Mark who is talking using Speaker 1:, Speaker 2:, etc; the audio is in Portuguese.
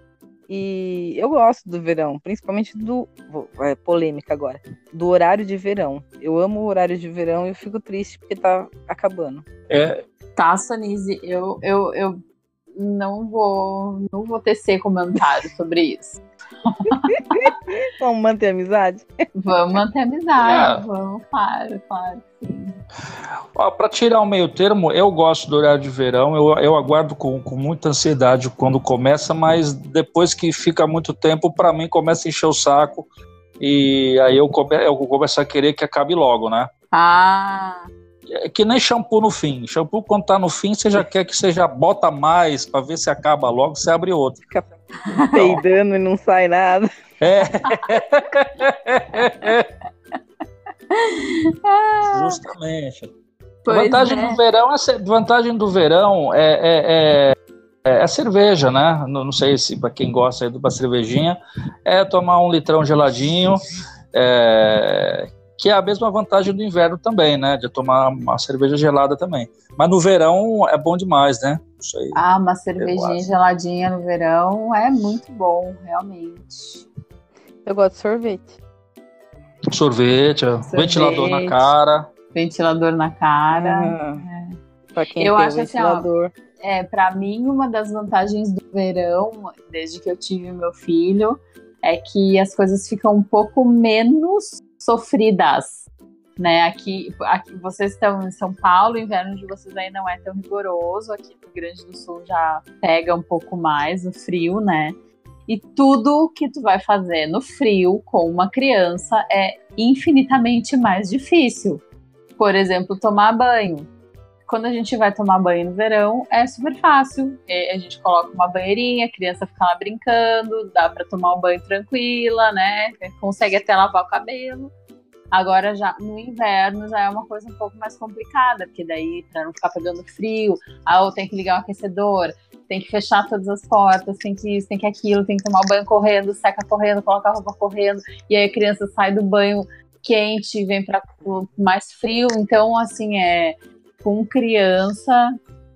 Speaker 1: E eu gosto do verão, principalmente do. É, polêmica agora. Do horário de verão. Eu amo o horário de verão e eu fico triste porque tá acabando.
Speaker 2: É.
Speaker 3: Tá, Sonise, eu, eu, eu não vou, não vou tecer comentário sobre isso.
Speaker 1: vamos manter a amizade?
Speaker 3: Vamos manter a amizade, é. vamos, claro, claro.
Speaker 2: Para tirar o meio termo, eu gosto do horário de verão, eu, eu aguardo com, com muita ansiedade quando começa, mas depois que fica muito tempo, para mim começa a encher o saco e aí eu, come, eu começo a querer que acabe logo, né?
Speaker 3: Ah.
Speaker 2: É que nem shampoo no fim. Shampoo, quando tá no fim, você já quer que você já bota mais para ver se acaba logo, você abre outro. Fica
Speaker 1: peidando e não sai nada.
Speaker 2: É. Justamente. a vantagem é. do verão, é, vantagem do verão é, é, é, é a cerveja, né? Não, não sei se para quem gosta de uma cervejinha, é tomar um litrão geladinho, é, que é a mesma vantagem do inverno também, né? De tomar uma cerveja gelada também. Mas no verão é bom demais, né?
Speaker 3: Ah, uma cervejinha geladinha no verão é muito bom, realmente.
Speaker 1: Eu gosto de sorvete.
Speaker 2: Sorvete, sorvete. ventilador na cara.
Speaker 3: Ventilador na cara.
Speaker 1: Uhum. É. Pra quem Eu acho ventilador. assim,
Speaker 3: ó, é, para mim, uma das vantagens do verão, desde que eu tive meu filho, é que as coisas ficam um pouco menos sofridas. Né, aqui, aqui vocês estão em São Paulo, o inverno de vocês aí não é tão rigoroso, aqui no Rio Grande do Sul já pega um pouco mais o frio, né? E tudo que tu vai fazer no frio com uma criança é infinitamente mais difícil. Por exemplo, tomar banho. Quando a gente vai tomar banho no verão, é super fácil. A gente coloca uma banheirinha, a criança fica lá brincando, dá para tomar um banho tranquila, né? Consegue até lavar o cabelo. Agora já no inverno já é uma coisa um pouco mais complicada, porque daí para não ficar pegando frio, ah, tenho que ligar o aquecedor, tem que fechar todas as portas, tem que isso, tem que aquilo, tem que tomar o banho correndo, seca correndo, coloca a roupa correndo, e aí a criança sai do banho quente, vem para mais frio. Então, assim, é com criança,